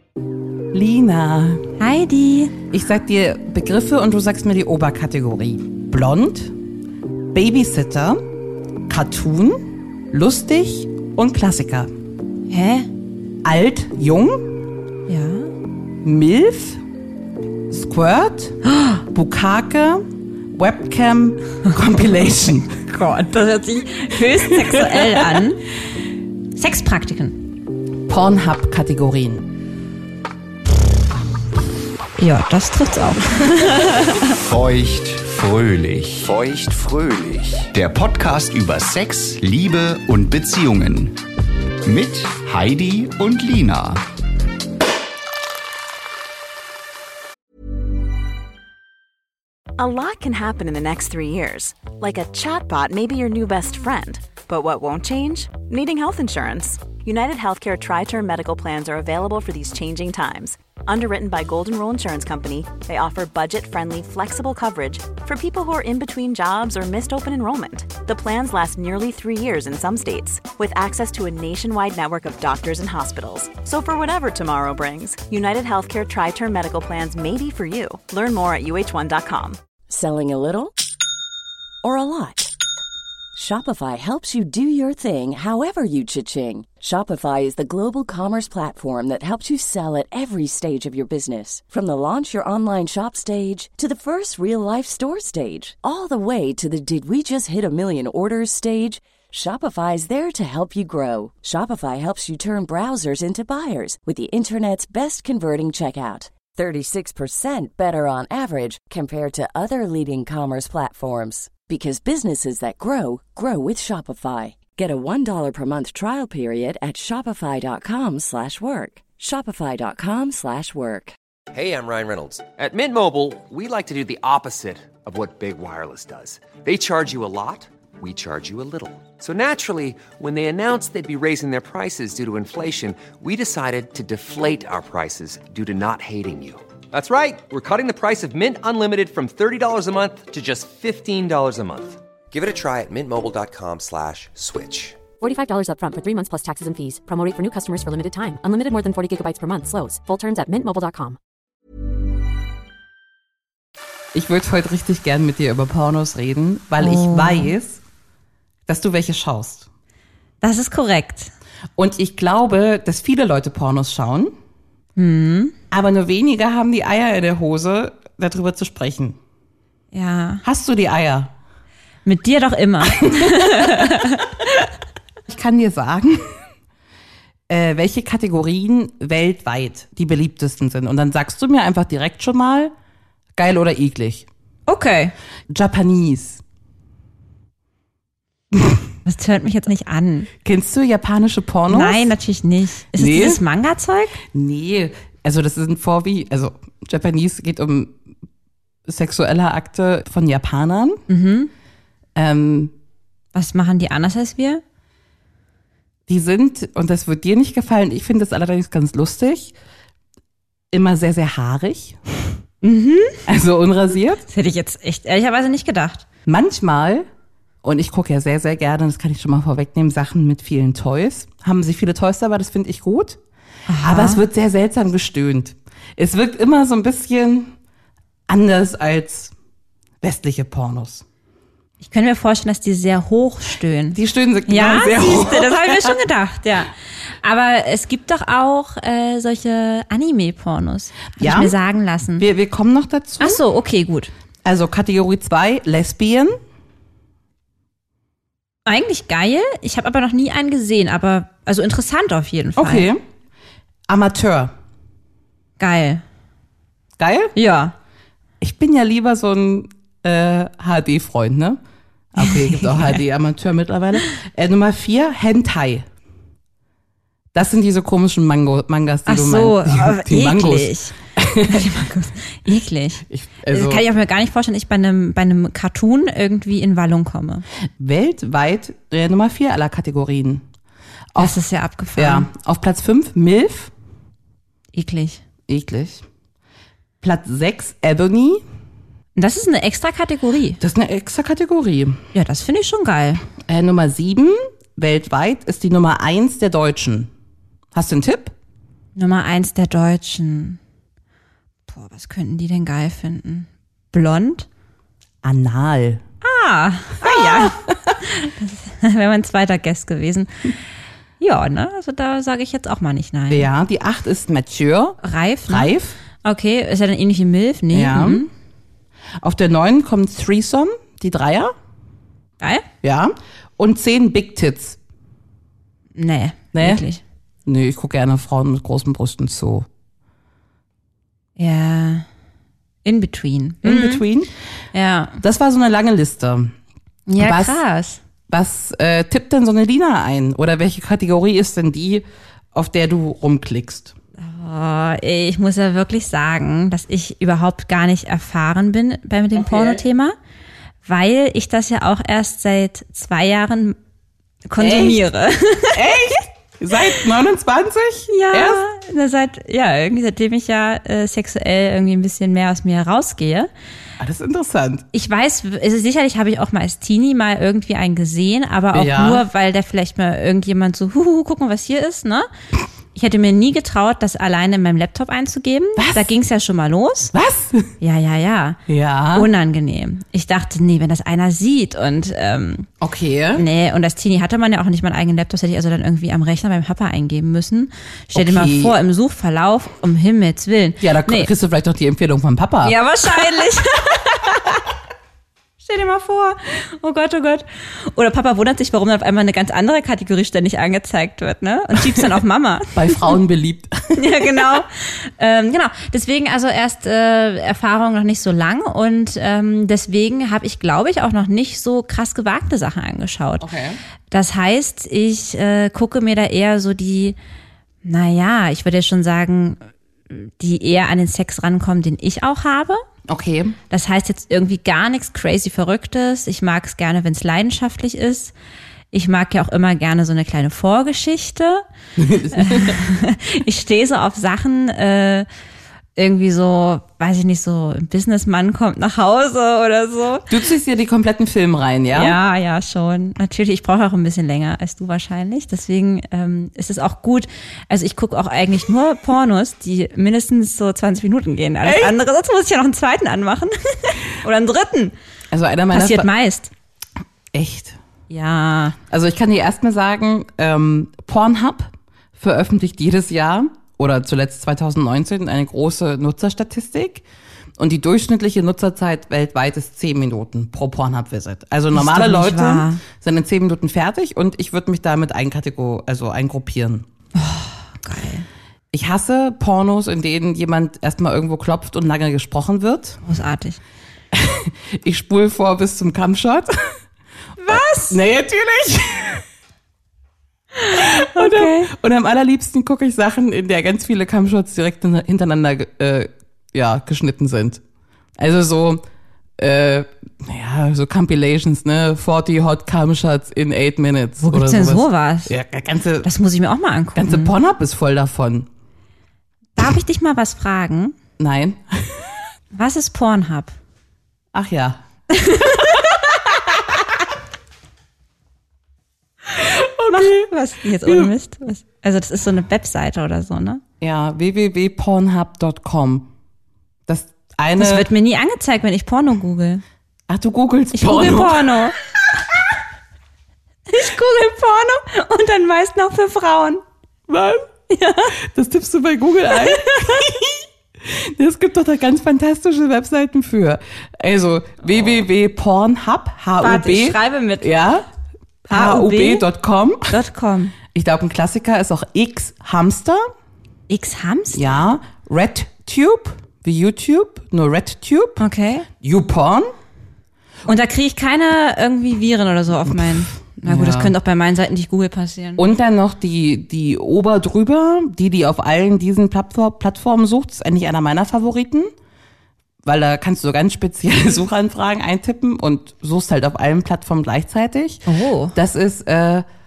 Lina, Heidi. ich sag dir Begriffe und du sagst mir die Oberkategorie. Blond, Babysitter, Cartoon, lustig und Klassiker. Hä? Alt, jung, Ja. Milf, Squirt, Bukake, Webcam, Compilation. Gott, das hört sich höchst sexuell an. Sexpraktiken. Pornhub-Kategorien. Ja, das trifft's auch. Feuchtfröhlich. Feuchtfröhlich. Der Podcast über Sex, Liebe und Beziehungen. Mit Heidi und Lina. A lot can happen in the next three years. Like a chatbot may be your new best friend. But what won't change? Needing health insurance. United Healthcare Tri Term Medical Plans are available for these changing times. Underwritten by Golden Rule Insurance Company, they offer budget friendly, flexible coverage for people who are in between jobs or missed open enrollment. The plans last nearly three years in some states, with access to a nationwide network of doctors and hospitals. So, for whatever tomorrow brings, United Healthcare Tri Term Medical Plans may be for you. Learn more at uh1.com. Selling a little or a lot? Shopify helps you do your thing however you cha-ching. Shopify is the global commerce platform that helps you sell at every stage of your business. From the launch your online shop stage to the first real life store stage, all the way to the did we just hit a million orders stage. Shopify is there to help you grow. Shopify helps you turn browsers into buyers with the internet's best converting checkout. 36% better on average compared to other leading commerce platforms because businesses that grow grow with Shopify. Get a $1 per month trial period at shopify.com/work. shopify.com/work. Hey, I'm Ryan Reynolds. At Mint Mobile, we like to do the opposite of what Big Wireless does. They charge you a lot, we charge you a little. So naturally, when they announced they'd be raising their prices due to inflation, we decided to deflate our prices due to not hating you. That's right. We're cutting the price of Mint Unlimited from $30 a month to just $15 a month. Give it a try at mintmobile.com slash switch. $45 upfront for three months plus taxes and fees. Promo rate for new customers for limited time. Unlimited more than 40 gigabytes per month. Slows. Full terms at mintmobile.com. Ich würde heute richtig gern mit dir über Pornos reden, weil ich weiß, dass du welche schaust. Das ist korrekt. Und ich glaube, dass viele Leute Pornos schauen, aber nur wenige haben die Eier in der Hose, darüber zu sprechen. Ja. Hast du die Eier? Mit dir doch immer. Ich kann dir sagen, äh, welche Kategorien weltweit die beliebtesten sind. Und dann sagst du mir einfach direkt schon mal, geil oder eklig. Okay. Japanese. Das tönt mich jetzt nicht an. Kennst du japanische Pornos? Nein, natürlich nicht. Ist Nee. es dieses Manga-Zeug? Nee, also das sind vorwiegend, also Japanese geht um sexuelle Akte von Japanern. Ähm, Was machen die anders als wir? Die sind, und das wird dir nicht gefallen, ich finde das allerdings ganz lustig, immer sehr, sehr haarig. Also unrasiert. Das hätte ich jetzt echt ehrlicherweise nicht gedacht. Manchmal, und ich gucke ja sehr, sehr gerne, das kann ich schon mal vorwegnehmen, Sachen mit vielen Toys. Haben sie viele Toys dabei, das finde ich gut. Aber es wird sehr seltsam gestöhnt. Es wirkt immer so ein bisschen anders als westliche Pornos. Ich könnte mir vorstellen, dass die sehr hoch stöhnen. Die stöhnen sich Ja, genau sehr hoch. siehste, das habe ich mir schon gedacht, ja. Aber es gibt doch auch äh, solche Anime-Pornos, habe Ja. ich mir sagen lassen. Wir, wir kommen noch dazu. Ach so, okay, gut. Also Kategorie 2, Lesbien. Eigentlich geil. Ich habe aber noch nie einen gesehen, aber also interessant auf jeden Fall. Okay. Amateur. Geil. Geil? Ja. Ich bin ja lieber so ein äh, HD-Freund, ne? Okay, gibt auch HD-Amateur mittlerweile. Äh, Nummer vier, Hentai. Das sind diese komischen Mango Mangas, die Ach du so, aber meinst. Die, die Mangos. eklig. Die Mangos. Eklig. Ich, Also, also kann ich auch mir gar nicht vorstellen, dass ich bei einem, bei einem Cartoon irgendwie in Wallung komme. weltweit äh, Nummer vier aller Kategorien. Das Auf, ist ja ja, abgefahren. auf Platz fünf, MILF. Eklig. Eklig. Platz 6 Ebony. Das ist eine extra Kategorie. Das ist eine extra Kategorie. Ja, das finde ich schon geil. Äh, Nummer 7 weltweit ist die Nummer 1 der Deutschen. Hast du einen Tipp? Nummer eins der Deutschen. Boah, was könnten die denn geil finden? Blond? Anal. Ah, ah ja. Das wäre mein zweiter Guest gewesen. Ja, ne? Also da sage ich jetzt auch mal nicht nein. Ja, die 8 ist mature. Reif? Ne? Reif. Okay, ist ja dann ähnlich wie Milf? Nee. Ja. mhm. Auf der 9 kommt Threesome, die Dreier. Geil? Ja. Und 10 Big Tits. Nee, Nee? wirklich. Nee, ich gucke gerne Frauen mit großen Brüsten zu. Ja. In between. In between. Ja. Das war so eine lange Liste. Ja, Was- krass. Was äh, tippt denn so eine Lina ein? Oder welche Kategorie ist denn die, auf der du rumklickst? Oh, ich muss ja wirklich sagen, dass ich überhaupt gar nicht erfahren bin bei dem Pornothema, weil ich das ja auch erst seit zwei Jahren konsumiere. Seit 29? Ja, Erst? na, seit, ja, irgendwie seitdem ich ja äh, sexuell irgendwie ein bisschen mehr aus mir herausgehe. Ah, das ist interessant. Ich weiß, also sicherlich habe ich auch mal als Teenie mal irgendwie einen gesehen, aber auch Ja. nur, weil da vielleicht mal irgendjemand so, huhu, guck mal, was hier ist, ne? Ich hätte mir nie getraut, das alleine in meinem Laptop einzugeben. Was? Da ging es ja schon mal los. Was? Ja, ja, ja. Ja. Unangenehm. Ich dachte, nee, wenn das einer sieht und ähm, Okay. nee, und als Teenie hatte man ja auch nicht mal einen eigenen Laptop, das hätte ich also dann irgendwie am Rechner beim Papa eingeben müssen. Stell dir mal Okay. vor, im Suchverlauf, um Himmels Willen. Ja, da nee. kriegst du vielleicht auch die Empfehlung von Papa. Ja, wahrscheinlich. Stell dir mal vor. Oh Gott, oh Gott. Oder Papa wundert sich, warum dann auf einmal eine ganz andere Kategorie ständig angezeigt wird, ne? Und schiebt dann auf Mama. Bei Frauen beliebt. ja, genau. ähm, genau. Deswegen also erst äh, Erfahrung noch nicht so lang und ähm, deswegen habe ich, glaube ich, auch noch nicht so krass gewagte Sachen angeschaut. Okay. Das heißt, ich äh, gucke mir da eher so die, naja, ich würde schon sagen, die eher an den Sex rankommen, den ich auch habe. Okay. Das heißt jetzt irgendwie gar nichts crazy Verrücktes. Ich mag es gerne, wenn es leidenschaftlich ist. Ich mag ja auch immer gerne so eine kleine Vorgeschichte. ich stehe so auf Sachen, äh, irgendwie so, weiß ich nicht, so ein Businessmann kommt nach Hause oder so. Du ziehst dir die kompletten Film rein, ja? Ja, ja, schon. Natürlich, ich brauche auch ein bisschen länger als du wahrscheinlich. Deswegen ähm, ist es auch gut. Also ich gucke auch eigentlich nur Pornos, die mindestens so 20 Minuten gehen. Alles andere, sonst muss ich ja noch einen zweiten anmachen. Oder einen dritten. Also einer meiner Passiert Fa- meist. Echt. Ja. Also ich kann dir erstmal sagen, ähm, Pornhub veröffentlicht jedes Jahr oder zuletzt 2019 eine große Nutzerstatistik. Und die durchschnittliche Nutzerzeit weltweit ist 10 Minuten pro Pornhub-Visit. Also normale doch nicht Leute wahr. sind in 10 Minuten fertig und ich würde mich damit einkategor also eingruppieren. Geil. Ich hasse Pornos, in denen jemand erstmal irgendwo klopft und lange gesprochen wird. Großartig. Ich spule vor bis zum Kampfshot. Was? Nee, natürlich. Okay. Und am allerliebsten gucke ich Sachen, in der ganz viele Kampfshots direkt hin- hintereinander ge- äh, ja, geschnitten sind. Also so, äh, naja, so Compilations, ne? 40 Hot Camshots in 8 Minutes. Wo gibt's oder denn sowas? sowas? Ja, der ganze, Das Mhm. muss ich mir auch mal angucken. ganze Pornhub ist voll davon. Darf ich dich mal was fragen? Nein. Was ist Pornhub? Ach ja. Mach, was jetzt ohne Mist. Was, also das ist so eine Webseite oder so, ne? Ja, www.pornhub.com. Das eine. Das wird mir nie angezeigt, wenn ich Porno google. ach, du googelst Ich google Porno. Ich google Porno und dann meist noch für Frauen. Nein. Das tippst du bei Google ein. Es gibt doch da ganz fantastische Webseiten für. Also www.pornhub, Warte, ich H-U-B, schreibe mit. ja, HUB. hub.com. .com. Ich glaube, ein Klassiker ist auch X-Hamster, X Hams? ja, RedTube, wie YouTube, nur RedTube, Okay. YouPorn, Und da kriege ich keine irgendwie Viren oder so auf meinen. Na gut, das könnte auch bei meinen Seiten, die ich google, passieren. Und dann noch die, die Oberdrüber, die, die auf allen diesen Plattform, Plattformen sucht, ist eigentlich einer meiner Favoriten. Weil da kannst du ganz spezielle Suchanfragen eintippen und suchst halt auf allen Plattformen gleichzeitig. Oh. Das ist äh,